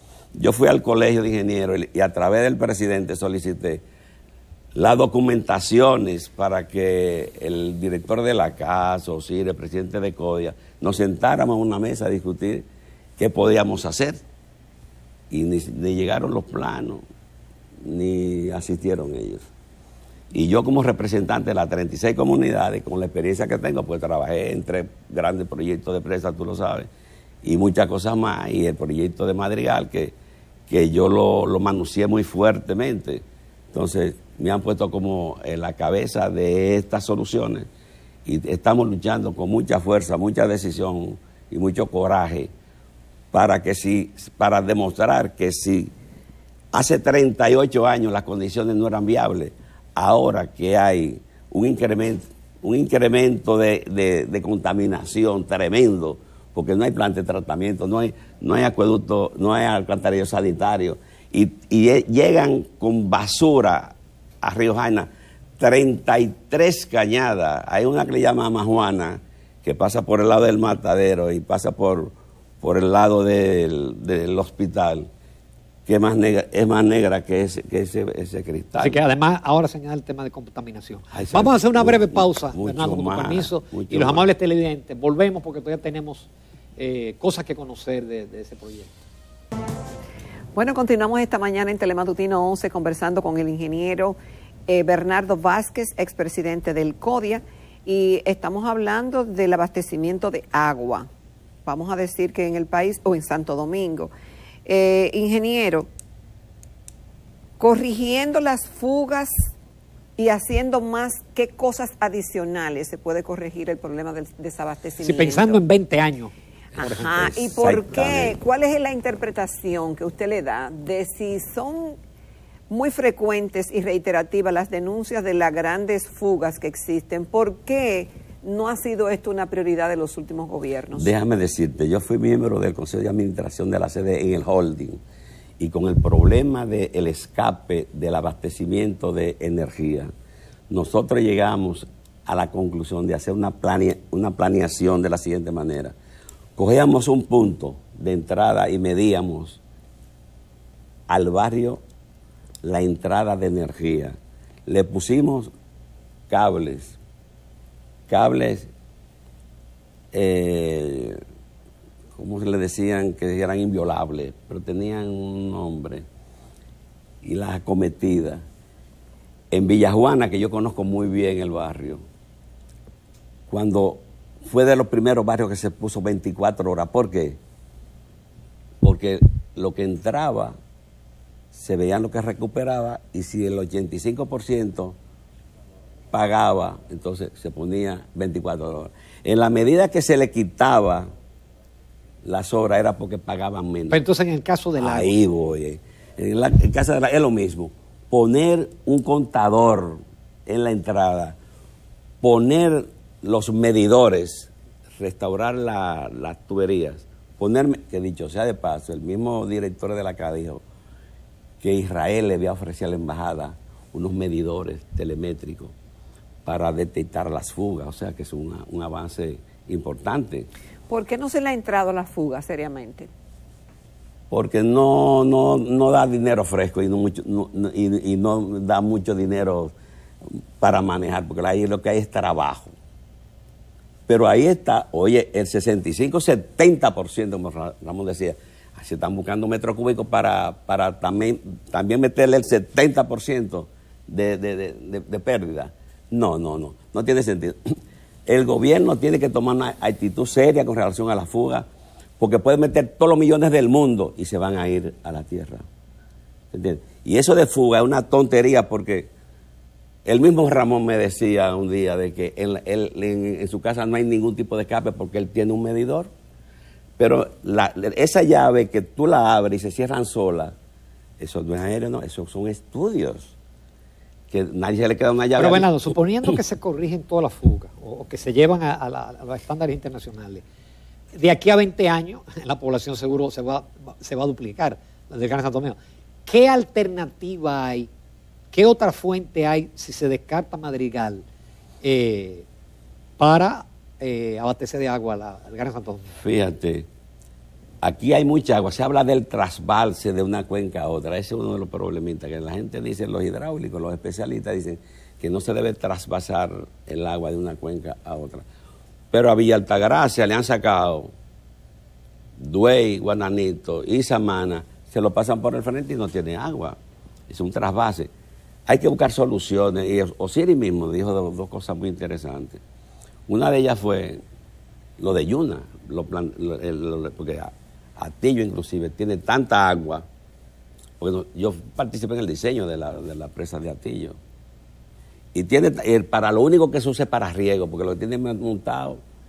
Yo fui al colegio de ingenieros y- a través del presidente solicité las documentaciones para que el director de la casa, o sí, el presidente de CODIA, nos sentáramos a una mesa a discutir qué podíamos hacer. Y ni llegaron los planos, ni asistieron ellos. Y yo como representante de las 36 comunidades, con la experiencia que tengo, pues trabajé en tres grandes proyectos de presa, tú lo sabes, y muchas cosas más, y el proyecto de Madrigal, que, que yo lo, lo manuseé muy fuertemente. Entonces, me han puesto como en la cabeza de estas soluciones y estamos luchando con mucha fuerza, mucha decisión y mucho coraje para que si, para demostrar que si hace 38 años las condiciones no eran viables, ahora que hay un incremento, un incremento de, contaminación tremendo, porque no hay planta de tratamiento, no hay, no hay acueducto, no hay alcantarillado sanitario, y, lle- llegan con basura a Río Jaina 33 cañadas. Hay una que le llama Majuana, que pasa por el lado del matadero y pasa por, por el lado del hospital, que es más negra, es más negra que ese, que ese, ese cristal. Así que además ahora señala el tema de contaminación. Ay, Vamos a hacer una breve pausa, Bernardo, con tu permiso. Y los más. amables televidentes, volvemos porque todavía tenemos eh, cosas que conocer de, de ese proyecto. Bueno, continuamos esta mañana en Telematutino 11 conversando con el ingeniero eh, Bernardo Vázquez, expresidente del CODIA, y estamos hablando del abastecimiento de agua. Vamos a decir que en el país o en Santo Domingo. Eh, ingeniero, corrigiendo las fugas y haciendo más, ¿qué cosas adicionales se puede corregir el problema del Si desabastecimiento? pensando en 20 años. Ajá, ¿y por qué? ¿Cuál es la interpretación que usted le da de si son muy frecuentes y reiterativas las denuncias de las grandes fugas que existen? ¿Por qué no ha sido esto una prioridad de los últimos gobiernos? Déjame decirte, yo fui miembro del Consejo de Administración de la sede en el holding y con el problema del escape del abastecimiento de energía, nosotros llegamos a la conclusión de hacer una, una planeación de la siguiente manera. Cogíamos un punto de entrada y medíamos al barrio la entrada de energía. Le pusimos cables, cables eh, como le decían, que eran inviolables, pero tenían un nombre. Y las acometidas. En Villajuana, que yo conozco muy bien el barrio, cuando fue de los primeros barrios que se puso 24 horas. ¿Por qué? Porque lo que entraba se veía lo que recuperaba y si el 85% pagaba, entonces se ponía 24 horas. En la medida que se le quitaba las horas era porque pagaban menos. Pero entonces en el caso de la... Ahí voy. En, la, caso de la, es lo mismo. Poner un contador en la entrada, poner los medidores, restaurar las tuberías, ponerme, que dicho sea de paso, el mismo director de la CAD dijo que Israel le había ofrecido a la embajada unos medidores telemétricos para detectar las fugas, o sea que es un avance importante. ¿Por qué no se le ha entrado la fuga seriamente? Porque no, no, no da dinero fresco y no, mucho, y, no da mucho dinero para manejar, porque ahí lo que hay es trabajo. Pero ahí está, oye, el 65-70%, como Ramón decía, se están buscando metros cúbicos para, para también, también meterle el 70% de, de, de, de pérdida. No, no, no, no tiene sentido. El gobierno tiene que tomar una actitud seria con relación a la fuga, porque puede meter todos los millones del mundo y se van a ir a la tierra. ¿Entiendes? Y eso de fuga es una tontería porque el mismo Ramón me decía un día de que en, su casa no hay ningún tipo de escape porque él tiene un medidor. Pero esa llave que tú la abres y se cierran sola, eso no es no, eso son estudios que nadie se le queda una llave. Pero Bernardo, suponiendo que se corrigen todas las fugas o, que se llevan a, los estándares internacionales, de aquí a 20 años la población seguro se va, se va a duplicar, la del Gran Santo Domingo. ¿Qué alternativa hay? ¿Qué otra fuente hay si se descarta Madrigal eh, para eh, abastecer de agua al Gran Santo Domingo? Fíjate, Aquí hay mucha agua, se habla del trasbalse de una cuenca a otra, ese es uno de los problemitas, que la gente dice, los hidráulicos, los especialistas dicen que no se debe trasvasar el agua de una cuenca a otra. Pero a Villa Altagracia le han sacado Duey, Guananito y Samana, se lo pasan por el frente y no tiene agua. Es un trasvase. Hay que buscar soluciones. Y Osiris mismo dijo dos, cosas muy interesantes. Una de ellas fue lo de Yuna, lo, porque Atillo inclusive tiene tanta agua, porque yo participé en el diseño de la, presa de Atillo, y tiene, para lo único que se usa es para riego, porque lo que tiene montado